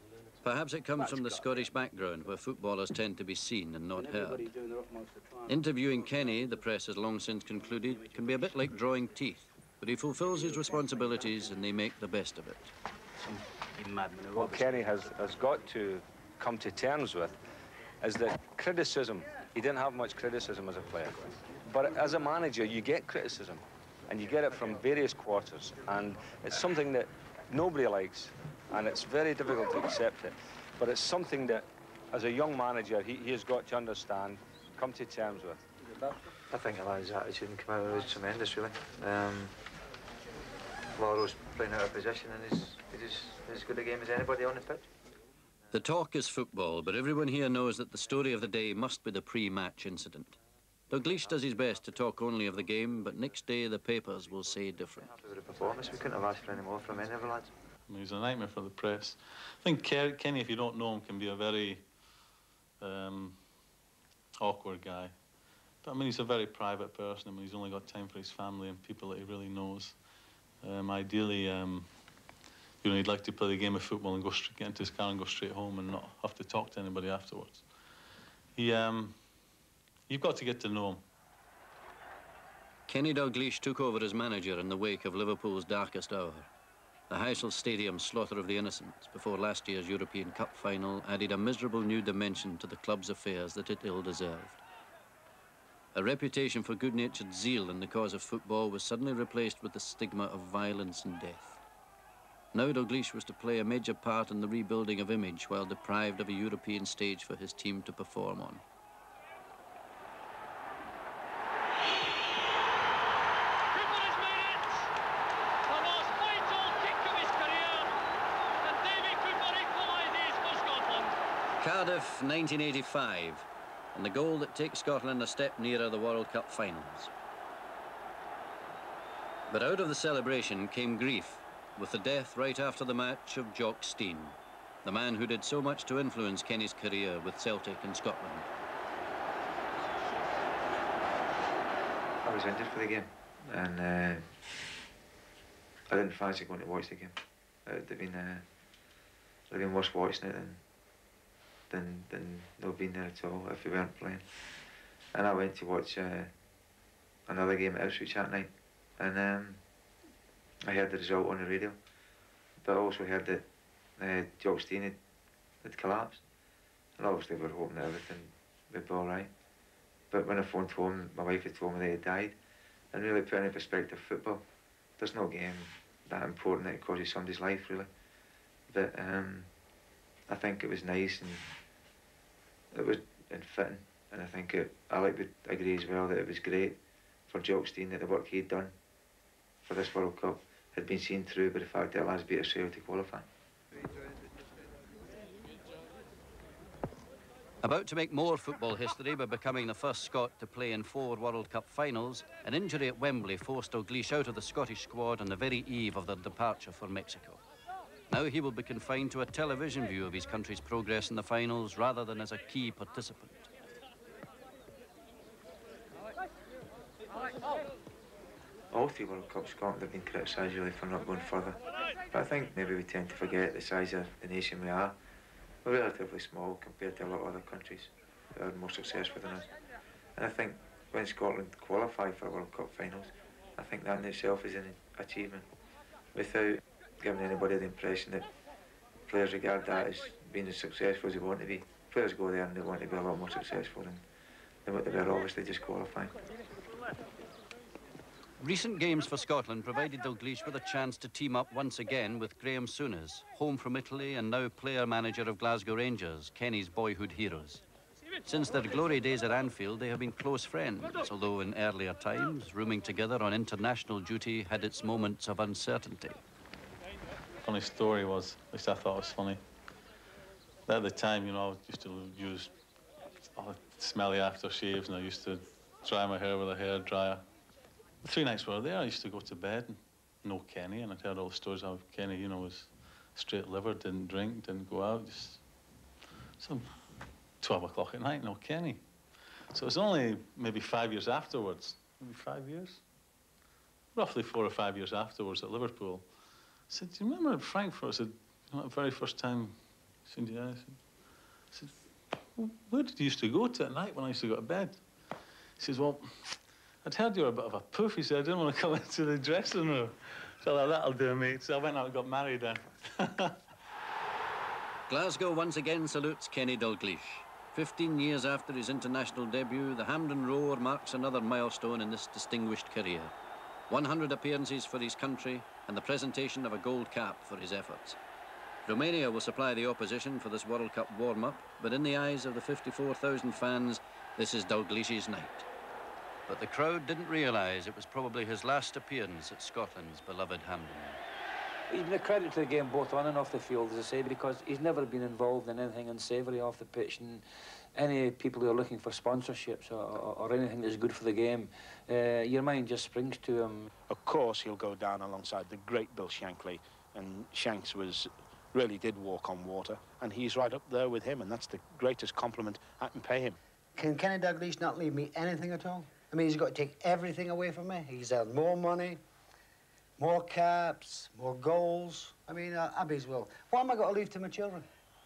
Perhaps it comes from the Scottish background, where footballers tend to be seen and not heard. Interviewing Kenny, the press has long since concluded, can be a bit like drawing teeth, but he fulfills his responsibilities and they make the best of it. What Kenny has, has got to come to terms with is that criticism, he didn't have much criticism as a player. But as a manager, you get criticism, and you get it from various quarters, and it's something that nobody likes, and it's very difficult to accept it. But it's something that, as a young manager, he, he has got to understand, come to terms with. I think his attitude and come out was tremendous, really. Um, Lawro's playing out of position, and he's, he's as good a game as anybody on the pitch. The talk is football, but everyone here knows that the story of the day must be the pre-match incident. Dalglish does his best to talk only of the game, but next day the papers will say different. After the performance, we couldn't have asked for any more from any of the lads. He's a nightmare for the press. I think Kenny, if you don't know him, can be a very um, awkward guy. But I mean, he's a very private person. I mean, he's only got time for his family and people that he really knows. Um, ideally, um, you know, he'd like to play the game of football and go straight, get into his car and go straight home and not have to talk to anybody afterwards. He, um, you've got to get to know him. Kenny Dalglish took over as manager in the wake of Liverpool's darkest hour. The Heysel Stadium slaughter of the innocents before last year's European Cup final added a miserable new dimension to the club's affairs that it ill deserved. A reputation for good-natured zeal in the cause of football was suddenly replaced with the stigma of violence and death. Now Dalglish was to play a major part in the rebuilding of image while deprived of a European stage for his team to perform on. Cardiff 1985 and the goal that takes Scotland a step nearer the World Cup finals. But out of the celebration came grief with the death right after the match of Jock Stein, the man who did so much to influence Kenny's career with Celtic and Scotland. I was injured for the game, and uh, I didn't fancy going to watch the game. It would have been, uh, been worse watching it than, than, than not being there at all if we weren't playing. And I went to watch uh, another game at Ipswich that night, and um, I heard the result on the radio, but I also heard that uh, Jock Stein had, had collapsed. And obviously we were hoping that everything would be all right. But when I phoned home, my wife had told me that he had died. And really put into perspective football, there's no game that important that it causes somebody's life, really. But um, I think it was nice and it was and fitting. And I think it, Alec would agree as well that it was great for Jock Stein that the work he'd done for this World Cup had been seen through by the fact that lads beat Australia to qualify. About to make more football history by becoming the first Scot to play in four World Cup finals, an injury at Wembley forced Dalglish out of the Scottish squad on the very eve of their departure for Mexico. Now he will be confined to a television view of his country's progress in the finals rather than as a key participant. all three World Cup Scotland have been criticised really for not going further. But I think maybe we tend to forget the size of the nation we are. We're relatively small compared to a lot of other countries that are more successful than us. And I think when Scotland qualify for World Cup finals, I think that in itself is an achievement. Without giving anybody the impression that players regard that as being as successful as they want to be. Players go there and they want to be a lot more successful than, than what they were obviously just qualifying. Recent games for Scotland provided Dalglish with a chance to team up once again with Graeme Souness, home from Italy and now player-manager of Glasgow Rangers, Kenny's boyhood heroes. Since their glory days at Anfield, they have been close friends, although in earlier times, rooming together on international duty had its moments of uncertainty. Funny story was, at least I thought it was funny. At the time, you know, I used to use all the smelly aftershaves and I used to dry my hair with a hair dryer. The three nights we were there, I used to go to bed and know Kenny, and I'd heard all the stories how Kenny, you know, was straight liver, didn't drink, didn't go out, just some 12 o'clock at night, no Kenny. So it was only maybe five years afterwards, maybe five years, roughly four or five years afterwards at Liverpool, said, do you remember Frankfurt? I said, know, the very first time. I said, yeah. I said, where did you used to go to at night when I used to go to bed? He says, well, I'd heard you were a bit of a poof. He said, I didn't want to come into the dressing room. So like, that'll do, mate. So I went out and got married then. Glasgow once again salutes Kenny Dalglish. 15 years after his international debut, the Hampden Roar marks another milestone in this distinguished career. 100 appearances for his country and the presentation of a gold cap for his efforts. Romania will supply the opposition for this World Cup warm-up, but in the eyes of the 54,000 fans, this is Dalglish's night. But the crowd didn't realise it was probably his last appearance at Scotland's beloved Hampden. He's been a credit to the game both on and off the field, as I say, because he's never been involved in anything unsavoury off the pitch. And any people who are looking for sponsorships or, or, or anything that's good for the game, uh, your mind just springs to him. Of course, he'll go down alongside the great Bill Shankly, and Shanks was really did walk on water, and he's right up there with him, and that's the greatest compliment I can pay him. Can Kenny Dalglish not leave me anything at all? I mean, he's got to take everything away from me. He's had more money, more caps, more goals. I mean, uh, Abby's will. What am I going to leave to my children?